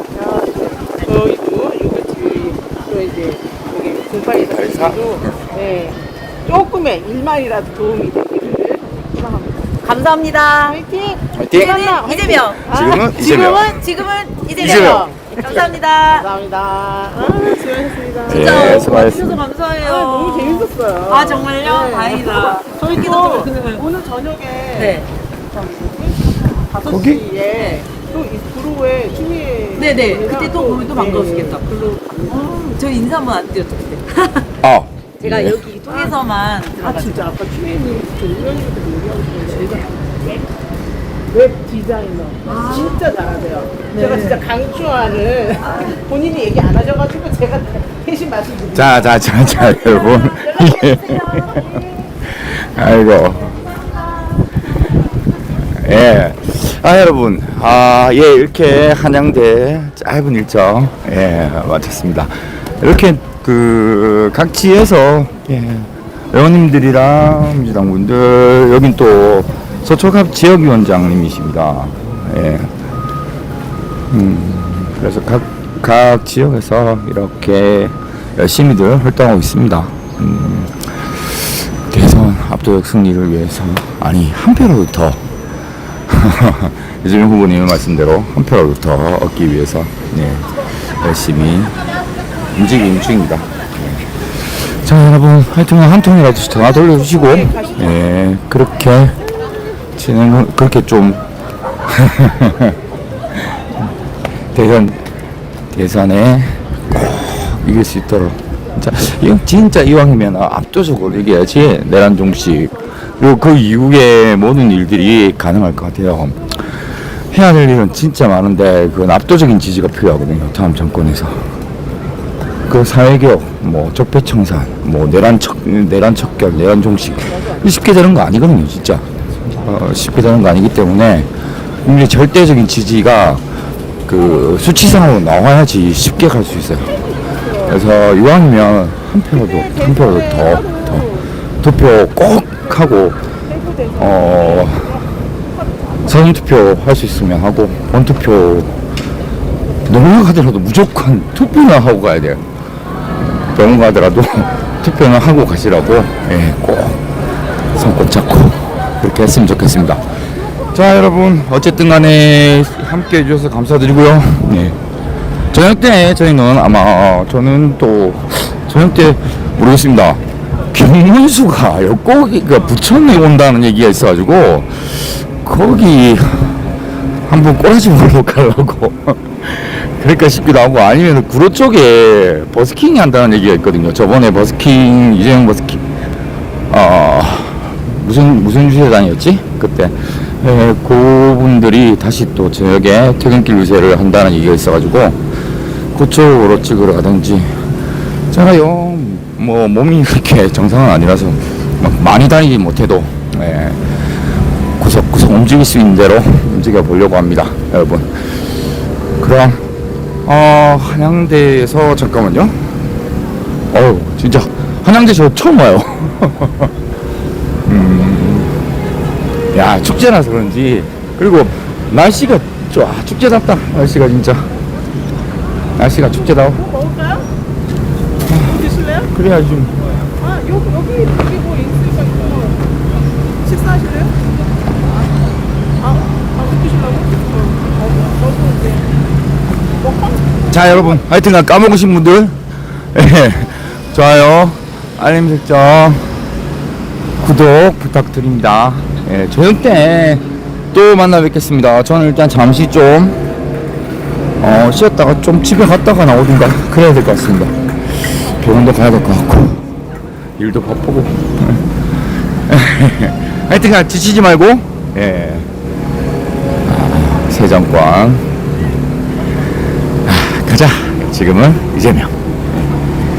저희도 이거 또 이제 공파에서 달사? 네 조금의 일말이라도 도움이 되기를 희망합니다. 감사합니다. 화이팅! 화이팅! 이재명, 이재명. 지금은 이재명. 지금은 지금은 이재명. 이재명. 감사합니다. 감사합니다. 아, 수고하셨습니다. 네, 진짜 수고하셨습니다. 감사해요. 아, 너무 재밌었어요. 아 정말요? 네. 다행이다. 저희도 네. 오늘 저녁에 네. 다섯 거기? 시에 또이 구로에 추미애 네네. 그때 또 오늘 또 반가우시겠다. 글로 음, 저 인사 한번 안 드렸죠 그때. 아, 제가 네. 여기 통해서만 아 들어가지고. 진짜 아까 추미애님 얘기하고 있는데 제가 웹 디자이너 진짜 잘하세요. 제가 진짜 강추하는 본인이 얘기 안 하셔가지고 제가 대신 말씀드립니다. 자, 자, 자, 자, 여러분. 이게. 아이고. 예. 아, 여러분. 아, 예, 이렇게 한양대 짧은 일정, 예, 마쳤습니다. 이렇게 그, 각 지에서, 예, 의원님들이랑 민주당 분들, 여긴 또 서초갑 지역위원장님이십니다. 예. 음, 그래서 각, 각 지역에서 이렇게 열심히들 활동하고 있습니다. 음, 대선 압도적 승리를 위해서, 아니, 한 표라도 더, 이재명 후보님의 말씀대로 한 표라도 더 얻기 위해서, 네, 열심히 움직임 중입니다. 네. 자, 여러분, 하여튼 한 통이라도 전화 돌려주시고, 예, 그렇게 진행을, 그렇게 좀, 대선 대선에 꼭 이길 수 있도록 진짜 진짜 이왕이면 압도적으로 이겨야지 내란 종식 그리고 그 이후에 모든 일들이 가능할 것 같아요. 해야 될 일은 진짜 많은데 그건 압도적인 지지가 필요하거든요. 다음 정권에서 그 사회개혁, 뭐 적폐청산, 뭐 내란 척 내란 척결, 내란 종식 이 쉽게 되는 거 아니거든요, 진짜 어, 쉽게 되는 거 아니기 때문에 국민의 절대적인 지지가 그 수치상으로 나와야지 쉽게 갈 수 있어요. 그래서 이왕이면 한 표라도 한 표라도 더, 더 투표 꼭 하고 어 선언 투표 할 수 있으면 하고 본 투표 너무 가더라도 무조건 투표는 하고 가야 돼요. 병원 가더라도 투표는 하고 가시라고 예, 꼭 손꼭 잡고 그렇게 했으면 좋겠습니다. 자 여러분 어쨌든 간에 함께 해주셔서 감사드리고요 네. 저녁 때 저희는 아마 저는 또 저녁 때 모르겠습니다 김문수가 여기가 부천에 온다는 얘기가 있어가지고 거기 한번 꼬라지 먹으러 가려고. 그러니까 싶기도 하고 아니면 구로 쪽에 버스킹 한다는 얘기가 있거든요. 저번에 버스킹 이재용 버스킹. 어 무슨 무슨 주차장이었지? 그때. 예, 그분들이 다시 또 저녁에 퇴근길 유세를 한다는 얘기가 있어가지고 그쪽으로 찍으러 가든지. 제가요 뭐 몸이 그렇게 정상은 아니라서 막 많이 다니지 못해도 예, 구석구석 움직일 수 있는 대로 움직여 보려고 합니다, 여러분. 그럼 어, 한양대에서 잠깐만요. 어우 진짜 한양대 저 처음 와요. 음, 야 축제라서 그런지 그리고 날씨가 좋아 축제답다 날씨가 진짜 날씨가 축제다워. 먹을까요? 드실래요? 그래야지 좀. 아 여기 여기 여기 뭐 있으니까 이거 식사하실래요? 아, 아 드시려고? 어, 저도 이제 먹방 자 여러분 하여튼 간 까먹으신 분들 예, 좋아요 알림 설정 구독 부탁드립니다 예, 저녁 때또 만나 뵙겠습니다 저는 일단 잠시 좀 어, 쉬었다가 좀 집에 갔다가 나오든가 그래야 될 것 같습니다 병원도 가야 될 것 같고 일도 바쁘고 하여튼간 지치지 말고 예. 아, 세정광 가자. 지금은 이재명.